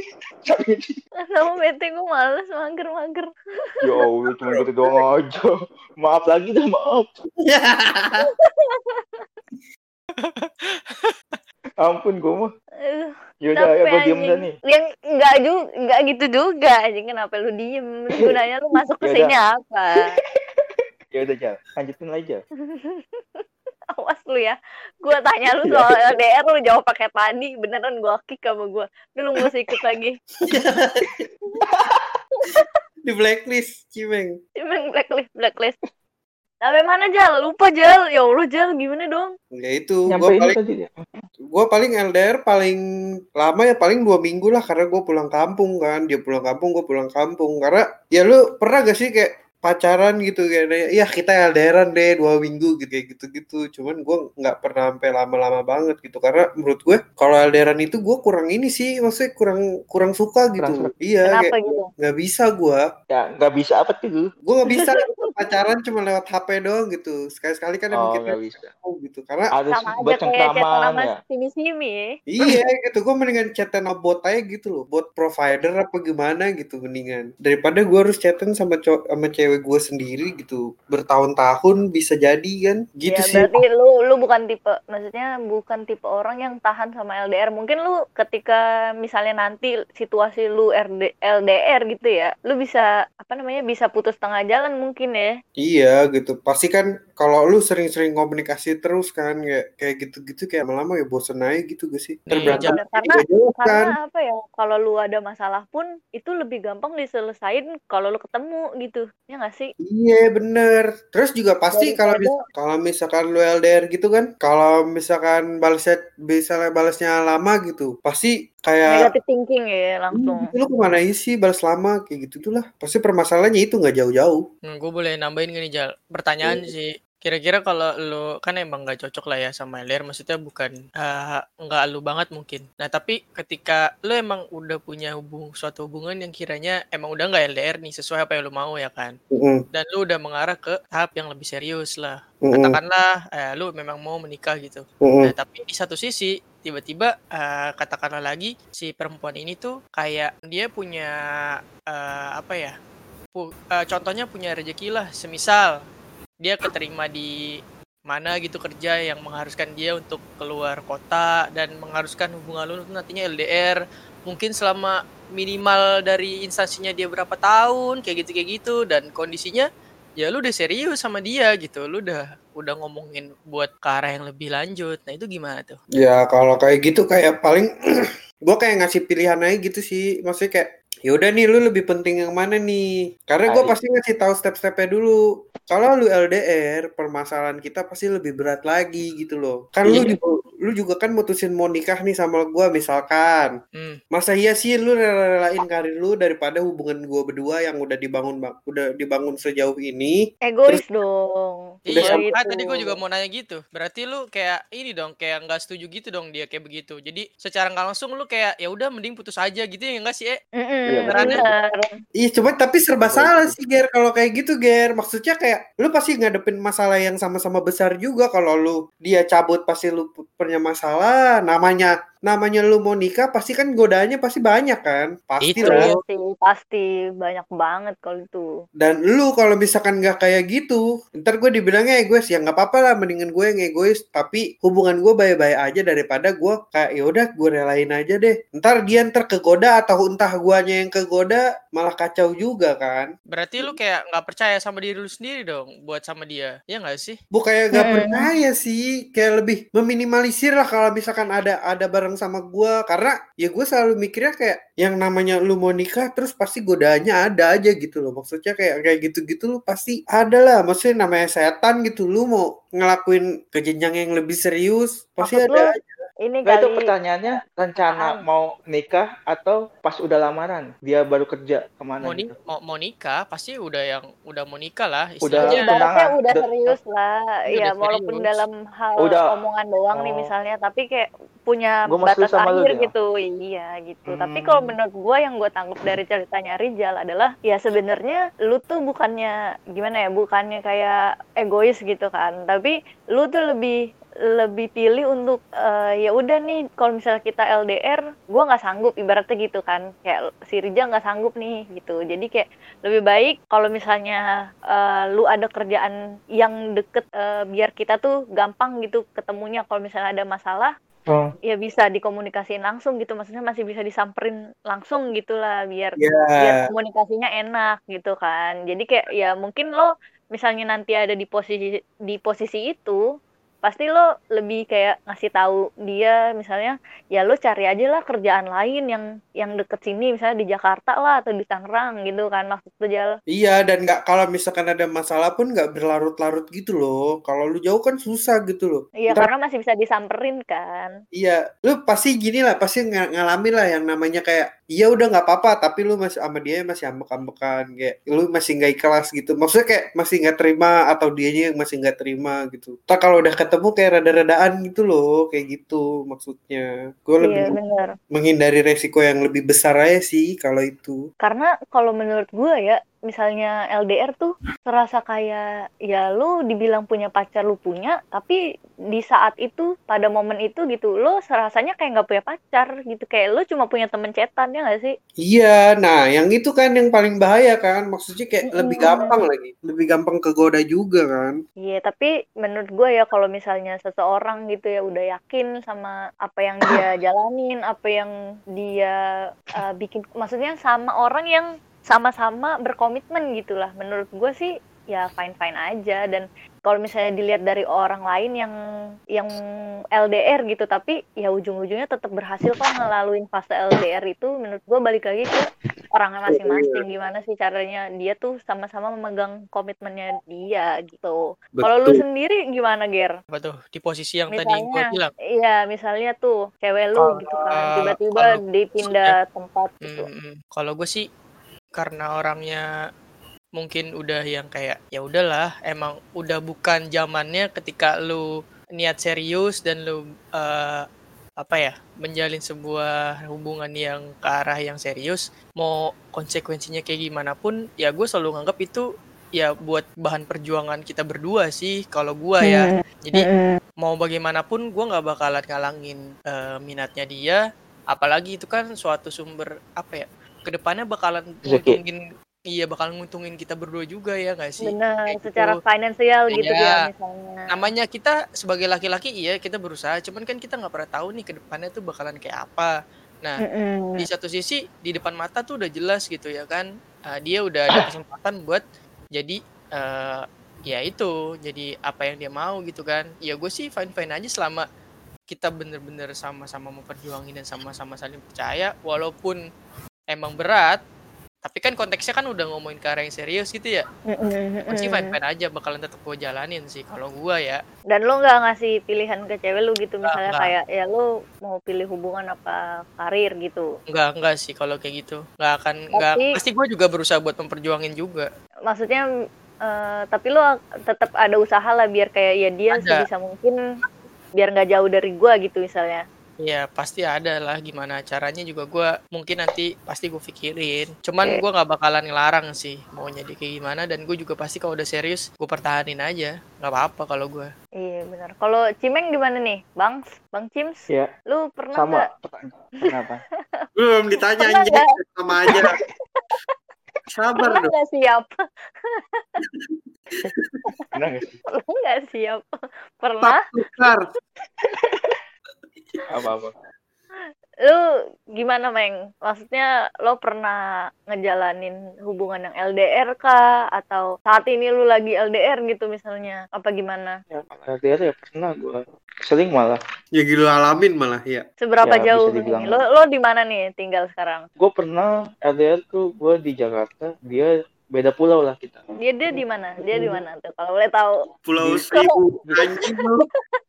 Sampai ngencing. Gak tau bete gue males mager-mager. Ya Allah, cuma gitu doang aja. Maaf lagi dah, maaf. Ampun gue mah. Yaudah, capek gue diem dah anjing. nih. Yang enggak juga enggak gitu juga anjing kenapa lu diem? Gunanya lu masuk ke sini apa? Ya udah Jal, lanjutin aja. Awas lu ya. Gua tanya lu soal LDR lu jawab pakai tadi, beneran gua kick sama gua. Lu nggak usah ikut lagi. Di blacklist, Cimeng. Cuman blacklist blacklist. Sampai mana Jal? Lupa Jal. Ya Allah Jal, gimana dong? Ya itu, Nyampe gue ini paling tadi ya. Gue paling LDR paling lama ya paling dua minggu lah karena gue pulang kampung kan. Dia pulang kampung gue pulang kampung. Karena ya lu pernah gak sih kayak pacaran gitu kayak ya kita LDRan deh dua minggu gitu kayak gitu gitu cuman gue nggak pernah sampai lama-lama banget gitu karena menurut gue kalau LDRan itu gue kurang ini sih maksudnya kurang kurang suka gitu Kurang iya Kenapa kayak gitu? nggak bisa gue Ya, nggak bisa apa tuh? gue nggak bisa pacaran cuma lewat HP doang gitu sekali-sekali kan emang Oh, kita nggak bisa. tahu gitu karena Ada Sama buat cengkraman ya. simi-simi ya. Iya gitu, gue mendingan chatan sama bot aja gitu loh, bot provider apa gimana gitu mendingan daripada gue harus chatan sama cow- sama cewek gue sendiri gitu bertahun-tahun bisa jadi kan, gitu ya sih. berarti lu lu bukan tipe maksudnya bukan tipe orang yang tahan sama LDR. Mungkin lu ketika misalnya nanti situasi lu RD, LDR gitu ya, lu bisa apa namanya bisa putus tengah jalan mungkin ya. Iya gitu, pasti kan kalau lu sering-sering komunikasi terus kan kayak kayak gitu-gitu kayak lama-lama ya bosen aja gitu gak sih? Nih, Terberantem Bener, karena jauh kan. karena apa ya kalau lu ada masalah pun itu lebih gampang diselesain kalau lu ketemu gitu ya nggak sih Iya bener. Terus juga pasti kalau mis- kalau misalkan lu LDR gitu kan, kalau misalkan balasnya misalnya balasnya lama gitu, pasti kayak negative thinking ya langsung "Ih, lu ke mana sih balas lama kayak gitu tuh lah. Pasti permasalahannya itu nggak jauh-jauh. Hmm, gue boleh nambahin gini Jal. Pertanyaan sih. Kira-kira kalau lu kan emang gak cocok lah ya sama LDR, maksudnya bukan eh, nggak lu banget mungkin. Nah tapi ketika lu emang udah punya hubung suatu hubungan yang kiranya emang udah nggak LDR nih sesuai apa yang lu mau ya kan, Mm-mm, dan lu udah mengarah ke tahap yang lebih serius lah. mm-mm, Katakanlah eh, lu memang mau menikah gitu. mm-mm. Nah, tapi di satu sisi tiba-tiba eh, katakanlah lagi si perempuan ini tuh kayak dia punya eh, apa ya? pu- eh, contohnya punya rezeki lah, semisal dia keterima di mana gitu kerja yang mengharuskan dia untuk keluar kota dan mengharuskan hubungan lu nantinya LDR mungkin selama minimal dari instansinya dia berapa tahun kayak gitu kayak gitu dan kondisinya ya lu udah serius sama dia gitu. Lu udah udah ngomongin buat ke arah yang lebih lanjut. Nah itu gimana tuh? Ya kalau kayak gitu kayak paling gue kayak ngasih pilihan aja gitu sih. Maksudnya kayak ya udah nih lu lebih penting yang mana nih? Karena gue Ayo. pasti ngasih tahu step-stepnya dulu. Kalau lu LDR, permasalahan kita pasti lebih berat lagi gitu loh. Kan lu Iya. juga lu juga kan mutusin mau nikah nih sama gua misalkan. Hmm. Masa iya sih lu rela-relain karir lu daripada hubungan gua berdua yang udah dibangun ba- udah dibangun sejauh ini? Egois dong. Iya, Kalau ah, gitu. tadi gue juga mau nanya gitu. Berarti lu kayak ini dong, kayak nggak setuju gitu dong dia kayak begitu. Jadi secara nggak langsung lu kayak ya udah mending putus aja gitu ya enggak sih, eh? Iya. Iya, cuma tapi serba salah sih, Ger. Kalau kayak gitu, Ger. Maksudnya kayak lu pasti ngadepin masalah yang sama-sama besar juga kalau lu dia cabut pasti lu pu- punya masalah. Namanya namanya lu mau nikah pasti kan godaannya pasti banyak kan? Pasti Itu. lah. Sih, pasti banyak banget kalau itu. Dan lu kalau misalkan nggak kayak gitu, ntar gue dibilangnya egois ya nggak apa-apa lah, mendingan gue yang egois. Tapi hubungan gue baik-baik aja daripada gue kayak ya udah gue relain aja deh. Ntar dia ntar kegoda atau entah guanya yang kegoda malah kacau juga kan. Berarti lu kayak nggak percaya sama diri lu sendiri dong buat sama dia. Ya nggak sih? Bu kayak gak Hmm. percaya sih, kayak lebih meminimalisir lah kalau misalkan ada ada bareng sama gua karena ya gue selalu mikirnya kayak yang namanya lu mau nikah terus pasti godaannya ada aja gitu loh. Maksudnya kayak kayak gitu-gitu lu pasti ada lah. Maksudnya namanya setan gitu lu mau ngelakuin ke jenjang yang lebih serius pasti Maksud ada lu aja. Ini Nah itu kali pertanyaannya rencana Paham. mau nikah atau pas udah lamaran dia baru kerja ke mana Mau, ni- gitu? mau, mau nikah pasti udah yang udah mau nikah lah Udah istilahnya. ibaratnya udah Udah- serius lah Udah ya walaupun serius. dalam hal Udah. omongan doang nih Oh. misalnya tapi kayak punya Gua batas akhir dia. gitu iya gitu tapi Hmm. kalau menurut gua yang gua tangkap dari ceritanya Rizal adalah ya sebenarnya lu tuh bukannya gimana ya bukannya kayak egois gitu kan tapi lu tuh lebih lebih pilih untuk eh, ya udah nih kalau misalnya kita LDR gua nggak sanggup ibaratnya gitu kan kayak si Rizal nggak sanggup nih gitu jadi kayak lebih baik kalau misalnya eh, lu ada kerjaan yang deket eh, biar kita tuh gampang gitu ketemunya kalau misalnya ada masalah Oh. ya bisa dikomunikasiin langsung gitu maksudnya masih bisa disamperin langsung gitulah biar Ya. biar komunikasinya enak gitu kan jadi kayak ya mungkin lo misalnya nanti ada di posisi di posisi itu pasti lo lebih kayak ngasih tahu dia misalnya ya lo cari aja lah kerjaan lain yang yang deket sini misalnya di Jakarta lah atau di Tangerang gitu kan maksud lo Jal Iya dan nggak kalau misalkan ada masalah pun nggak berlarut-larut gitu loh. Kalau lu jauh kan susah gitu loh. iya Ntar- karena masih bisa disamperin kan Iya, lu pasti gini lah, pasti ng- ngalamin lah yang namanya kayak, iya udah nggak apa-apa, tapi lu masih sama dia masih ambek-ambekan, kayak lu masih nggak ikhlas gitu. Maksudnya kayak masih nggak terima atau dianya yang masih nggak terima gitu. Ntar kalau udah ketemu kayak rada-radaan gitu loh, kayak gitu maksudnya. Gue lebih iya bener menghindari resiko yang lebih besar aja sih kalau itu. karena kalau menurut gue ya misalnya LDR tuh terasa kayak ya lu dibilang punya pacar lu punya tapi di saat itu pada momen itu gitu lu serasanya kayak nggak punya pacar gitu. Kayak lu cuma punya temen cetan ya nggak sih? Iya, nah yang itu kan yang paling bahaya kan, maksudnya kayak lebih Mm-mm. gampang lagi, lebih gampang kegoda juga kan. iya tapi menurut gue ya kalau misalnya seseorang gitu ya udah yakin sama apa yang dia jalanin apa yang dia uh, bikin. Maksudnya sama orang yang sama-sama berkomitmen gitulah. Menurut gue sih ya fine fine aja. Dan kalau misalnya dilihat dari orang lain yang yang LDR gitu tapi ya ujung-ujungnya tetap berhasil kok ngelaluin fase LDR itu. Menurut gue balik lagi ke orangnya masing-masing. Gimana sih caranya dia tuh sama-sama memegang komitmennya dia gitu. Kalau lu sendiri gimana Ger? Apa tuh? Di posisi yang tadi gue misalnya bilang. iya misalnya tuh cewek lu gitu kan Kalau- tiba-tiba dipindah tempat gitu. Kalau gue sih karena orangnya mungkin udah yang kayak ya udahlah emang udah bukan zamannya ketika lu niat serius dan lu eh, apa ya menjalin sebuah hubungan yang ke arah yang serius mau konsekuensinya kayak gimana pun ya gue selalu nganggap itu ya buat bahan perjuangan kita berdua sih kalau gua ya. Jadi mau bagaimanapun gue nggak bakalan ngalangin eh, minatnya dia apalagi itu kan suatu sumber apa ya ke depannya bakalan Rezeki. nguntungin iya bakalan nguntungin kita berdua juga ya nggak sih? Benar Kayak secara gitu. finansial gitu ya misalnya. Namanya kita sebagai laki-laki iya kita berusaha. Cuman kan kita nggak pernah tahu nih ke depannya tuh bakalan kayak apa. Nah Mm-mm. di satu sisi di depan mata tuh udah jelas gitu ya kan. Ah, dia udah ada kesempatan buat jadi eh, ya itu jadi apa yang dia mau gitu kan. Ya gue sih fine fine aja selama kita bener-bener sama-sama memperjuangin dan sama-sama saling percaya walaupun emang berat Tapi kan konteksnya kan udah ngomongin ke arah yang serius gitu ya. Masih fine fine aja bakalan tetap gue jalanin sih kalau gua ya. Dan lo nggak ngasih pilihan ke cewek lu gitu misalnya nggak. kayak ya lo mau pilih hubungan apa karir gitu. Enggak enggak sih kalau kayak gitu. Enggak akan enggak Tapi- pasti gue juga berusaha buat memperjuangin juga. Maksudnya eh, tapi lo tetap ada usaha lah biar kayak ya dia Ada. sebisa mungkin biar nggak jauh dari gua gitu misalnya. Ya pasti ada lah gimana caranya juga gua mungkin nanti pasti gue pikirin. Cuman gua nggak bakalan ngelarang sih maunya dia kayak gimana dan gue juga pasti kalau udah serius gue pertahanin aja. nggak apa-apa kalau gua. Iya benar. Kalau Cimeng gimana nih, Bang? Bang Cims? Ya, Lu pernah sama nggak? pertanyaan. Kenapa? Belum ditanya nggak? sama aja. Sabar Pernah dong. nggak siap? Pernah nggak siap? Pernah? Tukar. Apa-apa. Lu gimana, Meng? Maksudnya lo pernah ngejalanin hubungan yang LDR kah? Atau saat ini lu lagi LDR gitu misalnya? Apa gimana? Ya, LDR ya pernah gue. Seling malah. Ya gitu alamin malah ya. Seberapa Ya, jauh dibilang. Lo lo di mana nih tinggal sekarang? Gue pernah LDR tuh gue di Jakarta. Dia beda pulau lah kita. Dia dia di mana? Dia di mana tuh? Kalau boleh tahu. Pulau Seribu anjing lu.